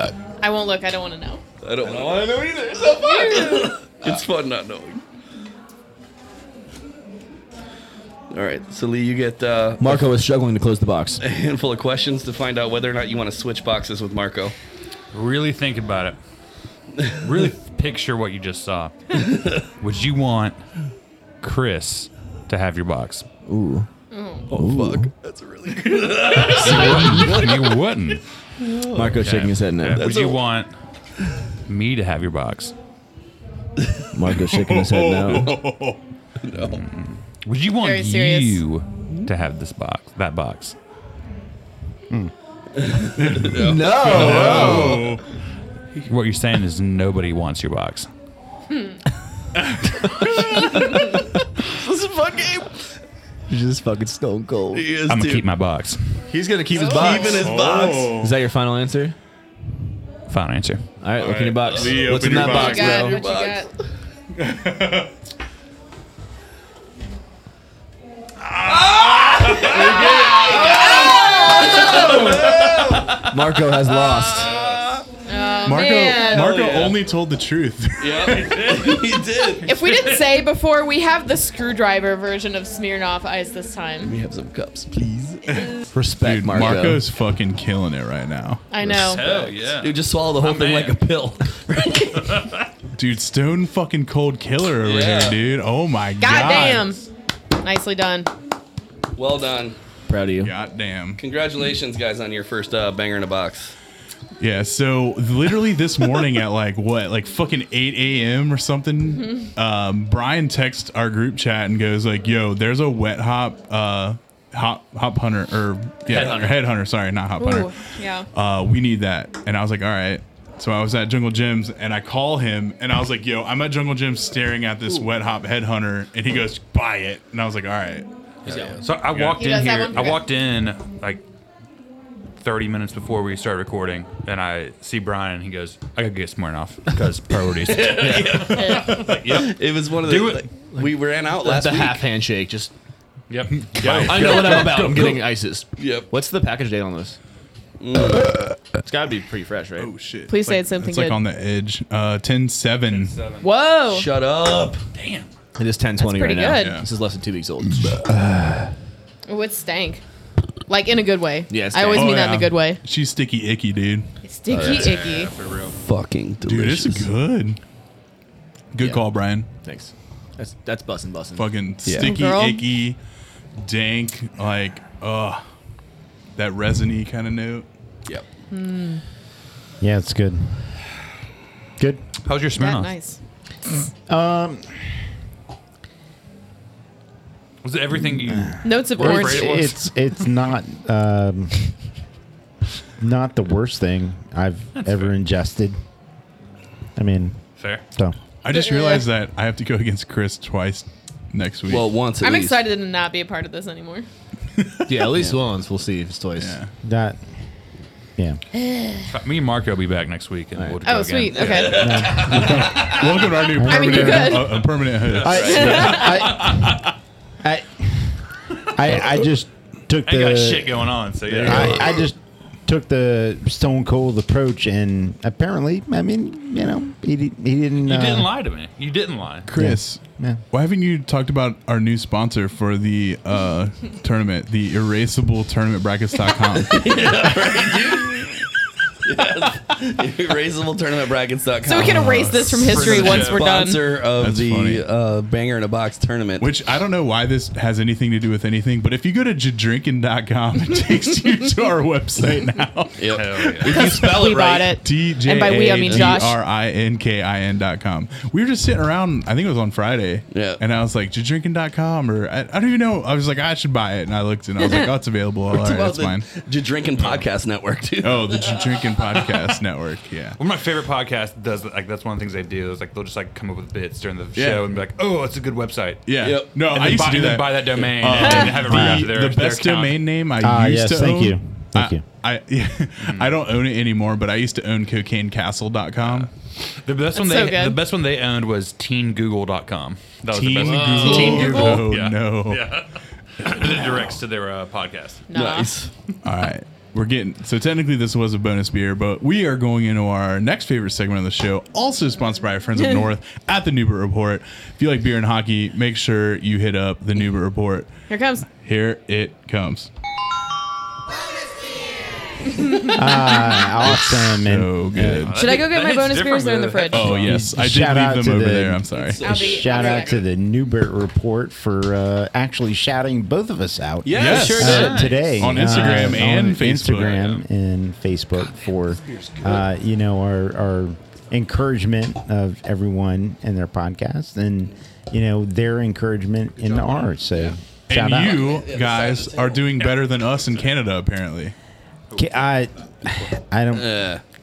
I won't look. I don't want to know. I don't want to know either. It's not fun. it's fun not knowing. All right, so Lee, you get uh, Marco is struggling to close the box. a handful of questions to find out whether or not you want to switch boxes with Marco. Really think about it. Really picture what you just saw. Would you want Chris to have your box? Fuck, that's a really good. You wouldn't. Marco shaking his head no. Would you want me to have your box? Marco shaking his head no. Would you want Very serious. you to have this box? That box? No, no. What you're saying is nobody wants your box. this is a fun game. He's just fucking stone cold. He is, I'm gonna dude. keep my box. He's going to keep his Even his box. Is that your final answer? Final answer. All right, look in your box. Lee, What's in open that your God, box, bro? what you box. got? Marco has lost. Oh, Marco, man. Marco Hell yeah. only told the truth. he did. If we didn't say before, we have the screwdriver version of Smirnoff Ice this time. We have some cups, please. Respect, Dude, Marco. Marco's fucking killing it right now. I know. Oh yeah. Dude, just swallow the whole thing man. like a pill. Dude, stone fucking cold killer over Yeah. here, dude. Oh my god. God damn. Nicely done. well done. Proud of you. God damn. Congratulations, guys, on your first uh, banger in a box. Yeah, so literally this morning at like what, like fucking 8 a.m. or something, Mm-hmm. um, Brian texts our group chat and goes like, "Yo, there's a wet hop, uh, hop hop hunter or yeah, headhunter, headhunter sorry, not hop Ooh, hunter. yeah. uh, we need that. And I was like, all right. So I was at Jungle Jim's and I call him and I was like, yo, I'm at Jungle Jim staring at this wet hop headhunter and he goes, buy it. And I and I was like, all right. So I walked He in does have here. one? I Okay. walked in like 30 minutes before we started recording, and I see Brian, and he goes, "I gotta get Smirnoff because priorities." Like, yep. It was one of the. Do it. like, we ran out That's last the week. half handshake. Just Yep. I know what I'm about. I'm getting ISIS. Yep. What's the package date on this? it's got to be pretty fresh, right? Oh shit! It's Please say like- it's something It's like good. on the edge. Uh, 10 7. Whoa. Shut up. Damn. It is 10:20 That's right pretty now. good. This is less than two weeks old. Oh, it's stank. Like in a good way. Yeah, it's I always Oh, mean that in yeah. a good way. She's sticky icky, dude. Sticky icky. Fucking Dude, delicious. this is good. Good Yeah. call, Brian. Thanks. That's that's bussin' bussin'. Fucking Yeah. sticky Girl. icky, dank, like ugh, that resiny kind of note. Yep. Yeah, it's good. Good. How's your Yeah, Smirnoff? nice. Was it everything you? Notes of We're orange. afraid it was. It's it's not um, not the worst thing I've ever ingested. I mean, Fair. so I just realized that I have to go against Chris twice next week. Well, once at I'm least. excited to not be a part of this anymore. Yeah, at least once. We'll see if it's twice. yeah. that yeah. Me and Marco will be back next week, and we'll go Oh, again. sweet. Okay. Welcome to our new I mean, you permanent, could. uh, uh, permanent host. I, I, I, I, I just took I ain't the got shit going on, so yeah. I, I just took the stone cold approach, and apparently, I mean, you know, he, di- he didn't. you uh, didn't lie to me. You didn't lie. Chris, Yeah. why haven't you talked about our new sponsor for the uh, tournament, the erasable tournament brackets.com? RaisableTournamentBrackets.com. So we can erase this from history once we're done. Sponsor of That's funny. the uh, Banger in a Box tournament. Which I don't know why this has anything to do with anything, but if you go to jdrinking.com, it takes you to our website now. Yep. Hell yeah. If you spell We it right, bought it. D J And by we, I A mean G Josh. R I N K I N dot com. We were just sitting around, I think it was on Friday. Yeah. And I was like, jdrinking.com or I, I don't even know. I was like, I should buy it. And I looked and I was like, oh, it's available. All right, Well, that's the fine. J- Drinking Podcast Network, too. Oh, the J- Drinking Podcast Network. Yeah. One of my favorite podcasts does like that's one of the things they do is like they'll just like come up with bits during the show and be like, oh, it's a good website. Yeah. Yep. No, and I then used buy, to do and then that. Uh, buy that domain and have it right the, after their, the their best account. domain name I Ah, used yes, to thank own. you. Thank I, you. I yeah, I don't own it anymore, but I used to own CocaineCastle.com. The best one That's they so good. the best one they owned was teengoogle.com. That was the Teen best one. Google. Teen Google. Oh Yeah. no! Yeah. and it directs to their uh, podcast. Nah. Nice. All right, we're getting so technically this was a bonus beer, but we are going into our next favorite segment of the show, also sponsored by our friends up north at the Newbert Report. If you like beer and hockey, make sure you hit up the Newbert Report. Here comes. Here it comes. awesome. uh, And So good. Should I go get my It's bonus different beers? They're in the with fridge. that. Oh yes, I did Shout out leave to them over the- there. I'm sorry. I'll be- I'll shout be out back. to the Newbert Report for uh, actually shouting both of us out. Yeah, Yes. sure uh, did. today On uh, Instagram on and Facebook. Instagram and Facebook for uh, you know our our encouragement of everyone and their podcast and you know their encouragement in ours. So shout out. and you guys are doing better than us in Canada, apparently. Ca- I I don't. Uh,